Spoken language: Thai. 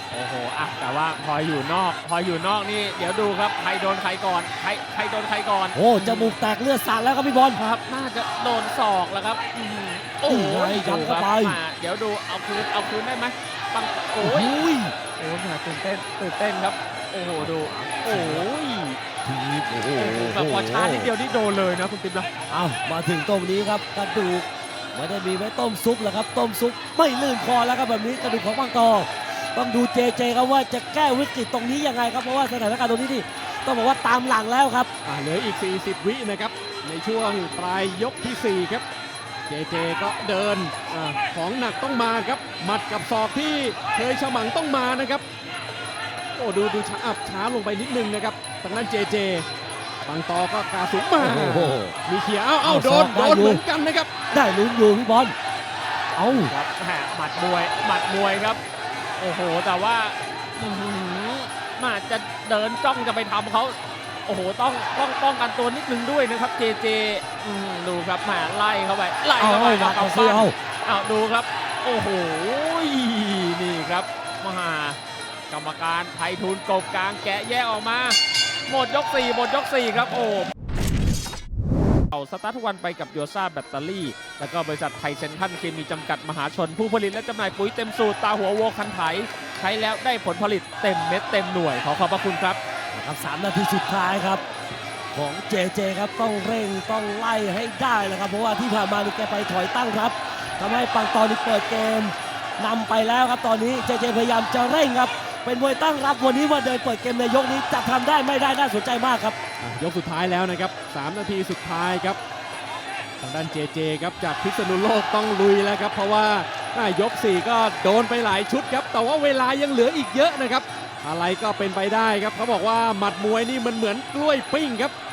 โอ้โหอะแต่ว่าพออยู่นอก พออยู่นอกนี่ เดี๋ยวดูครับใครโดนใครก่อนใครใครโดนใครก่อนโอ้จมูกแตกเลือดสาดแล้วครับพี่บอล ครับ น่าจะโดนศอกแล้วครับอื้อหือ โอ้โหนี่ไงยัดเข้าไปดูครับมาเดี๋ยวดูเอาคืนเอาคืนได้ไหมปังโอ้โอ้ยยโอ้ยมาตื่นเต้นตื่นเต้นครับ โอ้โหดูโอ้ยทีบโอ้โหแบบพอช้านิดเดียวนี่โดนเลยนะคุณติ๊บนะเอามาถึงตรงนี้ครับกระดูกไม่ได้มีไว้ต้มซุปแล้วครับ ต้มซุปไม่ลื่นคอแล้วครับแบบนี้กระดูกของบางตอต้องดูเจเจครับว่าจะแก้วิกฤตตรงนี้ยังไงครับเพราะว่าสถานการณ์ตรงนี้นี่ต้องบอกว่าตามหลังแล้วครับอ่าเหลืออีก 40 วินะครับในช่วงปลายยกทีสี่4 ครับ เจเจก็เดินอาของหนักต้องมาครับ หมัดกับศอกที่เคยฉมังต้องมานะครับ โอ้ดูดูช้าอับช้าลงไปนิดนึงนะครับทางนั้นเจเจปังตอก็กาสูงมาโอ้โหมีเขียร์เอ้าเอ้าเอาโดนศอกได้โดนอยู่เหมือนกันนะครับ ได้ลุ้นอยู่พี่บอลเอาครับแหมหมัดมวยหมัดมวยครับ โอ้โหแต่ว่าอื้อหือมาจะเดินจ้องจะไปทำเขาโอ้โหต้องต้องป้องกันตัวนิดนึงด้วยนะครับเจเจอืมดูครับแหมาไล่เข้าไปไล่เอาเข้าไปเอาครับเอากำซิปั้นเอาเอาดูครับ โอ้โหนี่ครับมหากรรมการไทยทูลกบกลางแกะแยกออกมา หมดยก4หมดยก4ครับโอ้เอาสตาร์ททุกวันไปกับโยซ่าแบตเตอรี่ แล้วก็บริษัทไทยเซนทันเคมีจำกัดมหาชน ผู้ผลิตและจำหน่ายปุ๋ยเต็มสูตรตาหัวโวคันไถใช้แล้วได้ผลผลิตเต็มเม็ดเต็มหน่วยขอขอบพระคุณครับนะ ครับสามนาทีสุดท้ายครับ ของเจเจครับต้องเร่งต้องไล่ให้ได้เลยครับ เพราะว่าที่ผ่านมานี่แกไปถอยตั้งรับทำให้ปังตอนนี้เปิดเกมนำไปแล้วครับตอนนี้เจเจพยายามจะเร่งครับ เป็นมวยตั้งรับวันนี้มาเดินเปิดเกมในยกนี้จะทำได้ไม่ได้น่าสนใจมากครับ ยกสุดท้ายแล้วนะครับ3นาทีสุดท้ายครับทางด้านเจเจครับจากพิษณุโลกต้องลุยแล้วครับ เพราะว่ายก 4 ก็โดนไปหลายชุดครับ แต่ว่าเวลายังเหลืออีกเยอะนะครับ อะไรก็เป็นไปได้ครับเขาบอกว่าหมัดมวยนี่มันเหมือนกล้วยปิ้งครับ